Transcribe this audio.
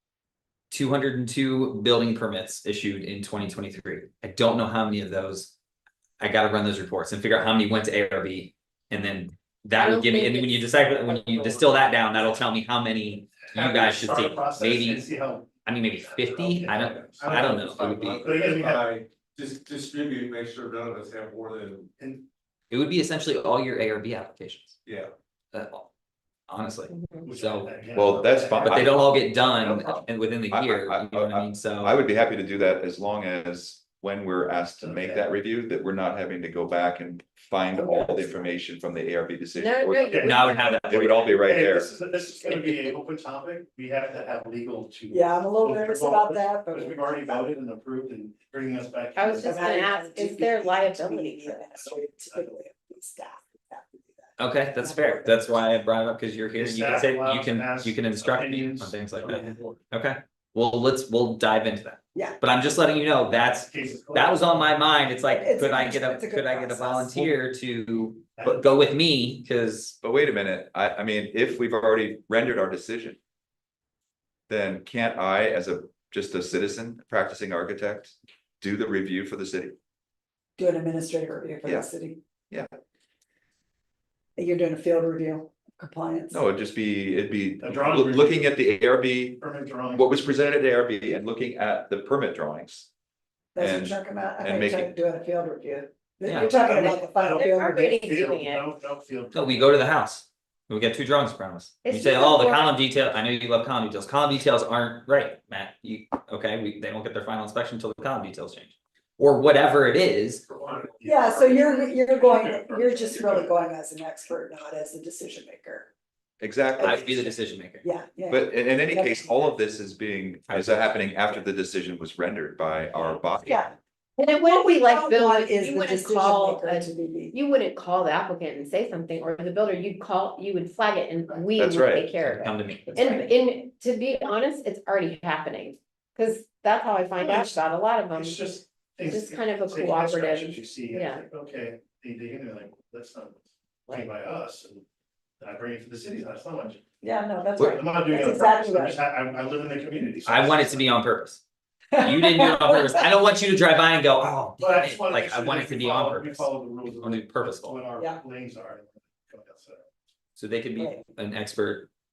Two hundred and two building permits issued in twenty twenty-three. I don't know how many of those. I gotta run those reports and figure out how many went to ARB. And then that I would don't give me, and think when you it's- decide, when you distill that down, that'll tell me how many you guys should Start a take. process Maybe- and see how- I mean, maybe fifty, I don't, I don't know. It would be, But again, we have- I just distribute, make sure none of us have more than, and it would be essentially all your ARB applications, yeah. uh, honestly. Mm-hmm. we should So- do that again. Well, that's fine. But they don't all get No done problem. and within the I- I- year, you I- know what I mean? So. I would be happy to do that as long as when we're asked to make that review, that we're not having to go back and find all the information from the ARB decision. No, no, you- It No, I would have that. would all be right Hey, there. This is, this is gonna be an open topic, we have to have legal to. Yeah, I'm a little nervous about that, but. Because we've already voted and approved and bringing us back. I was just But I- gonna ask, is there liability for that? So we typically have these staff that have to do that. Okay, that's fair. That's why I brought it up, because you're here, Is you can that say, you allowed to can, ask you can instruct me on opinions things like from that. the board? Okay, well, let's, we'll dive into that. Yeah. But I'm just letting you know, that's, Cases closed. that was on my mind. It's like, It's a could I good- get a, it's a good could I get a process. volunteer to but go with me? Cause But wait a minute, I, I mean, if we've already rendered our decision. Then can't I, as a, just a citizen, practicing architect, do the review for the city? Do an administrative review for Yeah. the city. Yeah. You're doing a field review of compliance. No, it'd just be, it'd be A drawing loo- review. looking at the ARB, Permit drawing. what was presented at ARB and looking at the permit drawings. That's what and- you're talking about, and I think make you're doing a field review. Yeah. You're talking about the final They're field review. already doing it. No, no field. no, oh, we go to the house. We get two drawings from us. You It's say, just a oh, the form- column detail, I know you love column details. Column details aren't right, Matt. You, okay, we, they don't get their final inspection until the column details change. Or whatever it is, Yeah, so you're, you're going, you're just really going as an expert, not as a decision maker. Exactly, I'd be the decision maker. Yeah, yeah. but in, in any Yep. case, all of this is being, is happening after the decision was rendered by our body. Yeah. And it wouldn't be like What Bill, one if is you the wouldn't decision call, maker a- to be you wouldn't call the applicant and say something, or the builder, you'd call, you would flag it and we would That's right. take care of Come to me. it. And, and to be honest, it's already happening, cause that's how I find out about a lot of them, It's just. It's things- just kind of a taking instructions cooperative, You see, it's yeah. like, okay, they dig in, they're like, that's not, made Right. by us, and I bring it to the city, that's not much. Yeah, no, that's We're- right. I'm not doing it on That's purpose, exactly I'm just, I, I I live in the community. so I want it it's- to be on purpose. You didn't do it on purpose. I don't want you to drive by and go, oh, But I damn just it." wanna make like, I sure want that it to we be on follow- We purpose. follow the rules. of I want it to be purposeful. What Yeah. our lanes are. going outside. So they could be Right. an expert,